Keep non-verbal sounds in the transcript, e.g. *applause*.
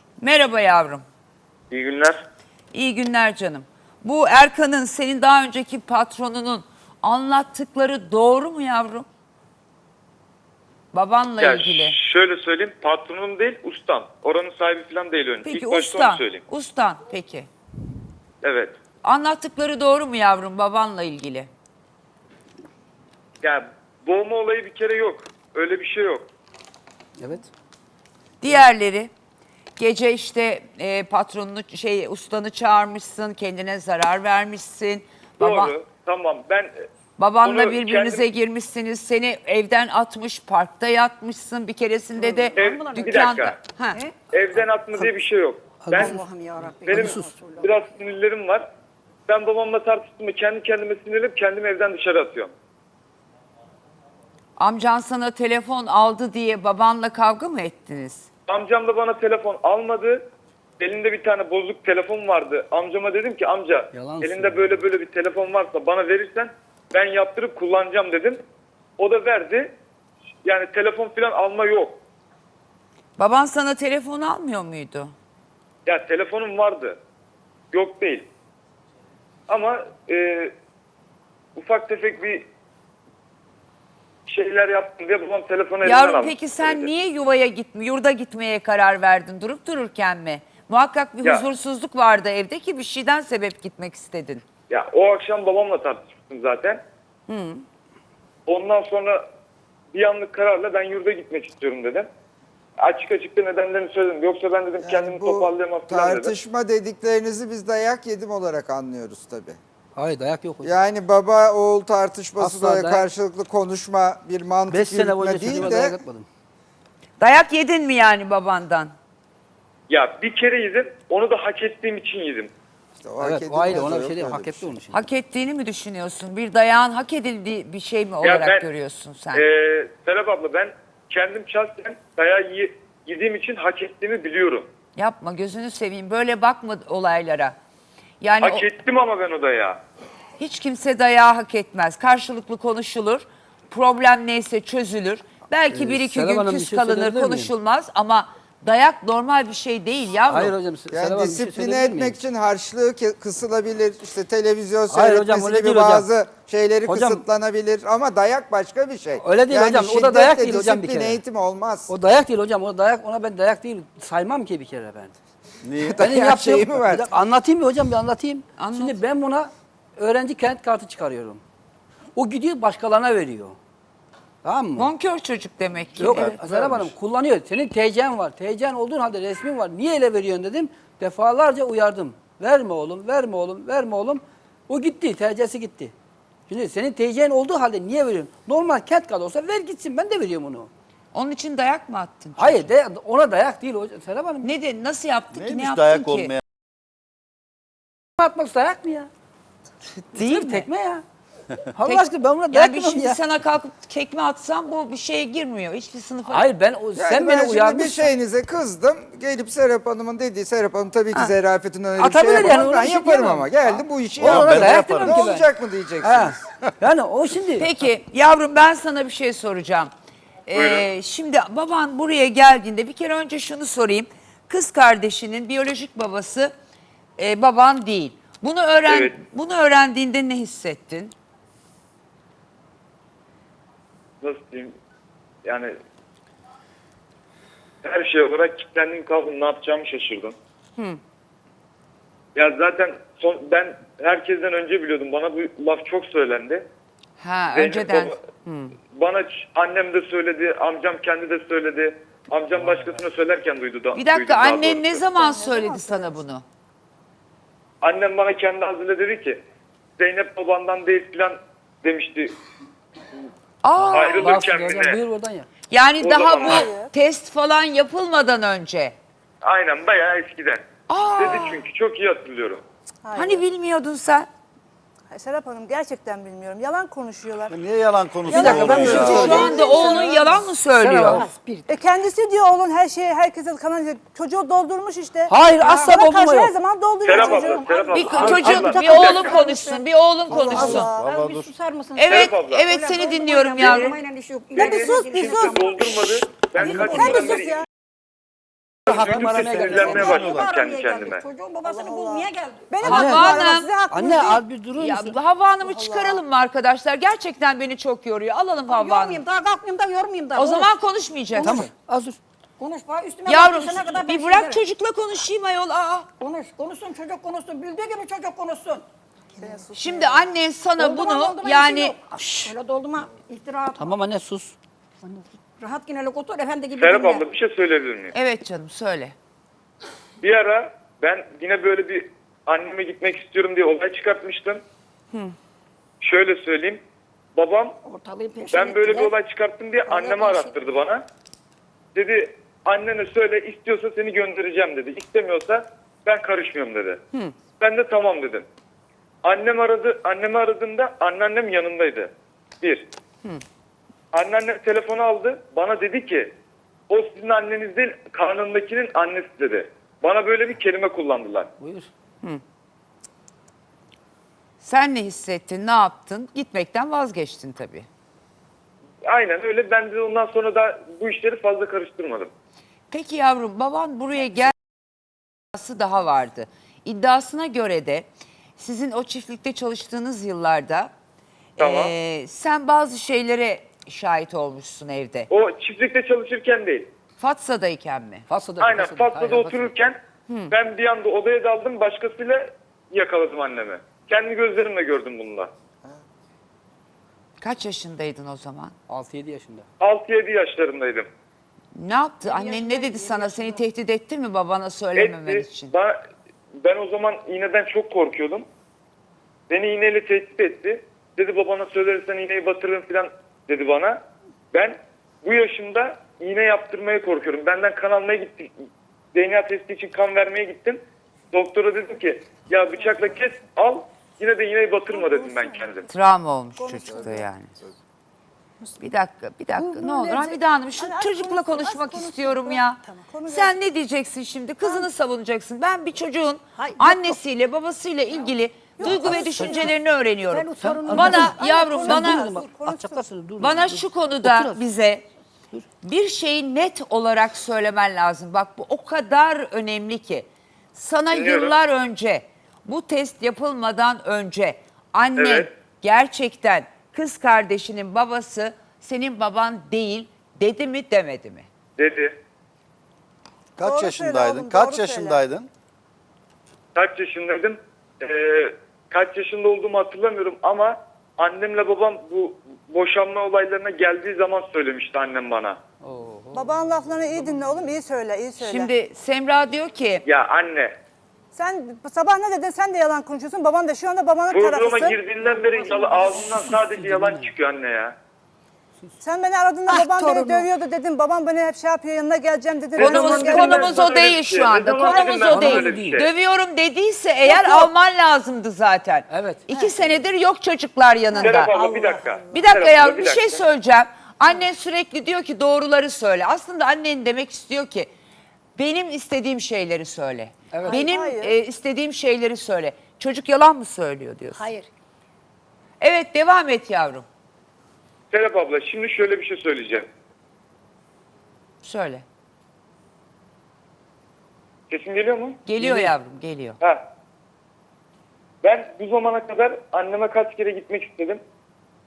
Merhaba yavrum. İyi günler. İyi günler canım. Bu Erkan'ın senin daha önceki patronunun anlattıkları doğru mu yavrum? Babanla Ya ilgili. şöyle söyleyeyim patronum değil ustam. Oranın sahibi falan değil önce. Peki İlk başta ustan. onu söyleyeyim. Ustan peki. Evet. Anlattıkları doğru mu yavrum babanla ilgili? Yani boğma olayı bir kere yok. Öyle bir şey yok. Evet. Diğerleri gece işte e, patronunu şey ustanı çağırmışsın, kendine zarar vermişsin. Baba, Doğru. Tamam. Ben babanla Onu birbirinize kendim- girmişsiniz. Seni evden atmış, parkta yatmışsın. Bir keresinde de Ev- bir dükkanda. dakika. Ha. evden atma diye bir şey yok. Ben Allah'ım yarabbim. benim sus. biraz sinirlerim var. Ben babamla tartıştığımda kendi kendime sinirlenip kendimi evden dışarı atıyorum. Amcan sana telefon aldı diye babanla kavga mı ettiniz? Amcam da bana telefon almadı. Elinde bir tane bozuk telefon vardı. Amcama dedim ki amca Yalan elinde söylüyor. böyle böyle bir telefon varsa bana verirsen ben yaptırıp kullanacağım dedim. O da verdi. Yani telefon falan alma yok. Baban sana telefon almıyor muydu? Ya telefonum vardı. Yok değil. Ama e, ufak tefek bir şeyler yaptım diye babam telefonu Yavrum aldı. peki sen Öyle. niye yuvaya gitme, yurda gitmeye karar verdin durup dururken mi? Muhakkak bir Ya. huzursuzluk vardı evde ki bir şeyden sebep gitmek istedin. Ya o akşam babamla tartışmıştım zaten. Ondan sonra bir anlık kararla ben yurda gitmek istiyorum dedim. Açık açık da nedenlerini söyledim. Yoksa ben dedim kendimi toparlayamam falan dedim. tartışma dediklerinizi biz dayak yedim olarak anlıyoruz tabi. Hayır dayak yok. hocam. Yani baba oğul tartışması Asla da dayak- karşılıklı konuşma bir mantık 5 sene yürütme boyunca değil de dayak atmadım. Dayak yedin mi yani babandan? Ya bir kere yedim. Onu da hak ettiğim için yedim. işte o hak Evet o edilmez, ayrı ona bir yok şey değil. öyle Hak bir etti şey. onu şimdi. Hak ettiğini mi düşünüyorsun? Bir dayağın hak edildiği bir şey mi olarak ben- görüyorsun sen? Ee, Serap abla ben kendim şahsen dayağı ye- yediğim için hak ettiğimi biliyorum. Yapma gözünü seveyim böyle bakma olaylara. Yani Hak o- ettim ama ben o dayağı. Hiç kimse dayağı hak etmez. Karşılıklı konuşulur. Problem neyse çözülür. Belki Ee, bir iki Serap gün Hanım, bir küs şey kalınır söyleyebilir miyim? konuşulmaz ama dayak normal bir şey değil yavrum. Hayır hocam. Serap Yani Hanım, bir şey disipline söyleyebilir etmek miyim? için harçlığı ke- kısılabilir. işte televizyon Hayır hocam, seyretmesi öyle gibi değil hocam. bazı şeyleri Hocam- kısıtlanabilir ama dayak başka bir şey. Öyle değil yani hocam, o da şiddetle dayak değil hocam bir disiplin kere. eğitim olmaz. O dayak değil hocam. O dayak ona ben dayak değil saymam ki bir kere ben. Niye? Benim Dayak yaptığım, şeyi mi var? Bir dakika, anlatayım mı hocam bir anlatayım. Anlat. Şimdi ben buna öğrenci kent kartı çıkarıyorum. O gidiyor başkalarına veriyor. Tamam mı? Bonkör çocuk demek ki. Yok Evet. Serap Hanım kullanıyor. Senin TC'n var. TC'n olduğun halde resmin var. Niye ele veriyorsun dedim. Defalarca uyardım. Verme oğlum, verme oğlum, verme oğlum. O gitti, TC'si gitti. Şimdi senin TC'n olduğu halde niye veriyorsun? Normal kent kartı olsa ver gitsin ben de veriyorum onu. Onun için dayak mı attın? Hayır de, ona dayak değil hocam. Serap Hanım. Ne de nasıl yaptın ki? Ne Neymiş yaptın dayak ki? olmayan? atmak dayak mı ya? Değil mi? tekme ya. *laughs* Allah aşkına ben buna dayak Yani bir yemem şimdi ya. sana kalkıp tekme atsam bu bir şeye girmiyor. Hiçbir sınıfa. Hayır ben o, Yani sen ben beni şimdi bir uyarmışsın. şeyinize kızdım. Gelip Serap Hanım'ın dediği Serap Hanım tabii ki zerafetine öyle bir Atabilir şey yani, yapamaz. ona Ben bir şey yaparım diyemem. ama geldi bu işi O ona ben de dayak yaparım. demem Ne ki ben. olacak mı diyeceksiniz. Ha. Yani o şimdi. Peki yavrum ben sana bir şey soracağım. Ee, Buyurun. şimdi baban buraya geldiğinde bir kere önce şunu sorayım. Kız kardeşinin biyolojik babası e, baban değil. Bunu öğren Evet. bunu öğrendiğinde ne hissettin? Nasıl diyeyim? Yani her şey olarak kilitlendim kaldım. Ne yapacağımı şaşırdım. Ya zaten son, ben herkesten önce biliyordum. Bana bu laf çok söylendi. Ha Zeynep önceden. baba- Bana ç- annem de söyledi, amcam kendi de söyledi. Amcam başkasına söylerken duydu da. Bir dakika daha annen ne zaman söyledi sana bunu? Annem bana kendi ağzıyla dedi ki Zeynep babandan değil filan demişti. Aa, Ayrılırken Laf-? Buyur oradan ya. yani O daha zaman- bu test falan yapılmadan önce. Aynen bayağı eskiden. Aa. Dedi çünkü çok iyi hatırlıyorum. Hani bilmiyordun sen? Serap Hanım gerçekten bilmiyorum. Yalan konuşuyorlar. Niye yalan konuşuyor? Bir dakika, ben bir şey Şu anda oğlun yalan mı söylüyor? E kendisi diyor oğlun her şeyi herkese kanal çocuğu doldurmuş işte. Hayır, asla Bana doldurma karşı yok. her zaman dolduruyor Serap abla, çocuğu. Serap abla. Bir Abla, çocuğun, bir oğlun konuşsun, bir oğlun konuşsun. Bir dur. susar mısın? Evet, Serap abla. evet seni dinliyorum yavrum. Ya bir sus bir sus. Doldurmadı. Ben kaç Sen bir yıldan sus beri ya. Hakkımı aramaya geldim. sinirlenmeye başladım kendi kendime. Çocuğun babasını bulmaya geldi. Benim Havva hakkım var ama Hanım. size hakkınız Anne değil. az bir durur Ya musun? Havva Hanım'ı çıkaralım mı arkadaşlar? Gerçekten beni çok yoruyor. Alalım Havva Hanım'ı. Yormayayım daha kalkmayayım da yormayayım da. O zaman konuşmayacaksın. Tamam az dur. Konuş bana üstüme Yavrum kadar ben bir bırak derim. çocukla konuşayım ayol. Aa. Konuş, konuşsun çocuk konuşsun. Bildiği gibi çocuk konuşsun. Şimdi annen sana Doldurma, bunu doldurma yani yok. Öyle doldurma, iftira atma. Tamam anne sus. Rahat yine otur, efendi gibi Serap dinle. abla bir şey söyleyebilir miyim? evet canım söyle. Bir ara ben yine böyle bir anneme gitmek istiyorum diye olay çıkartmıştım. Şöyle söyleyeyim. Babam Ortalığı perişan ben böyle bir ettiler. olay çıkarttım diye anneme karşı- arattırdı bana. Dedi annene söyle istiyorsa seni göndereceğim dedi. İstemiyorsa ben karışmıyorum dedi. Ben de tamam dedim. Annem aradı, annemi aradığında anneannem yanındaydı. Bir. Anneannem telefonu aldı. Bana dedi ki o sizin anneniz değil karnındakinin annesi dedi. Bana böyle bir kelime kullandılar. Buyur. Sen ne hissettin, ne yaptın? Gitmekten vazgeçtin tabii. Aynen öyle. Ben de ondan sonra da bu işleri fazla karıştırmadım. Peki yavrum baban buraya gel iddiası daha vardı. İddiasına göre de sizin o çiftlikte çalıştığınız yıllarda Tamam. eee, sen bazı şeylere şahit olmuşsun evde. O çiftlikte çalışırken değil. Fatsa'dayken mi? Fasada. Aynen Fatma'da Aynen, otururken ben bir anda odaya daldım başkasıyla yakaladım annemi. Kendi gözlerimle gördüm bununla. Kaç yaşındaydın o zaman? 6-7 yaşında. 6-7 yaşlarındaydım. Ne yaptı? Annen ne dedi sana? Seni tehdit etti mi babana söylememen Etti. için? Bana- ben o zaman iğneden çok korkuyordum. Beni iğneyle tehdit etti. Dedi babana söylersen iğneyi batırırım falan dedi bana. Ben bu yaşımda iğne yaptırmaya korkuyorum. Benden kan almaya gittik. DNA testi için kan vermeye gittim. Doktora dedim ki ya bıçakla kes al yine de iğneyi batırma dedim ben kendim. Travma olmuş çocukta yani. Bir dakika, bir dakika. Bu- ne olur Hamide Hanım şu Hadi az çocukla konuşsun, konuşmak konuşsun. istiyorum ya. tamam. Konu Sen ne diyeceksin şimdi? Kızını savunacaksın. Ben bir çocuğun Hayır, yok, annesiyle babasıyla ilgili duygu ve düşüncelerini öğreniyorum. Ben Bana Anne, yavrum bana dur. bana dur. şu konuda bize bir şeyi net olarak söylemen lazım. Bak bu o kadar önemli ki. Sana Dinliyorum. yıllar önce bu test yapılmadan önce Evet. gerçekten kız kardeşinin babası senin baban değil dedi mi demedi mi? Dedi. Kaç Doğru söyle yaşındaydın? oğlum, Kaç doğru söyle. yaşındaydın? Kaç yaşındaydım? Ee, kaç yaşında olduğumu hatırlamıyorum ama annemle babam bu boşanma olaylarına geldiği zaman söylemişti annem bana. Babanın laflarını iyi dinle oğlum iyi söyle iyi söyle. Şimdi Semra diyor ki Ya anne Sen sabah ne dedin sen de yalan konuşuyorsun. Baban da şu anda babanın programa tarafısın. girdiğinden beri yalan, ağzından sadece yalan çıkıyor anne ya. Sen beni aradığında Ah, beni torunum. dövüyordu dedin. Babam beni hep şey yapıyor yanına geleceğim konumuz, dedim konumuz ben o değil şu şey? anda. Zaman Konumuz dedim o değil. şey? Dövüyorum dediyse eğer Yok, yok. alman lazımdı zaten. Evet. İki senedir yok çocuklar yanında. Serap abla bir dakika. Bir dakika Serap abla, yavrum bir şey dakika. söyleyeceğim. Annen sürekli diyor ki doğruları söyle. Aslında annen demek istiyor ki benim istediğim şeyleri söyle. Evet. Benim Hayır. e, istediğim şeyleri söyle. Çocuk yalan mı söylüyor diyorsun? Hayır. Evet devam et yavrum. Serap abla şimdi şöyle bir şey söyleyeceğim. Söyle. Sesim geliyor mu? Geliyor yavrum geliyor. Ha. Ben bu zamana kadar anneme kaç kere gitmek istedim.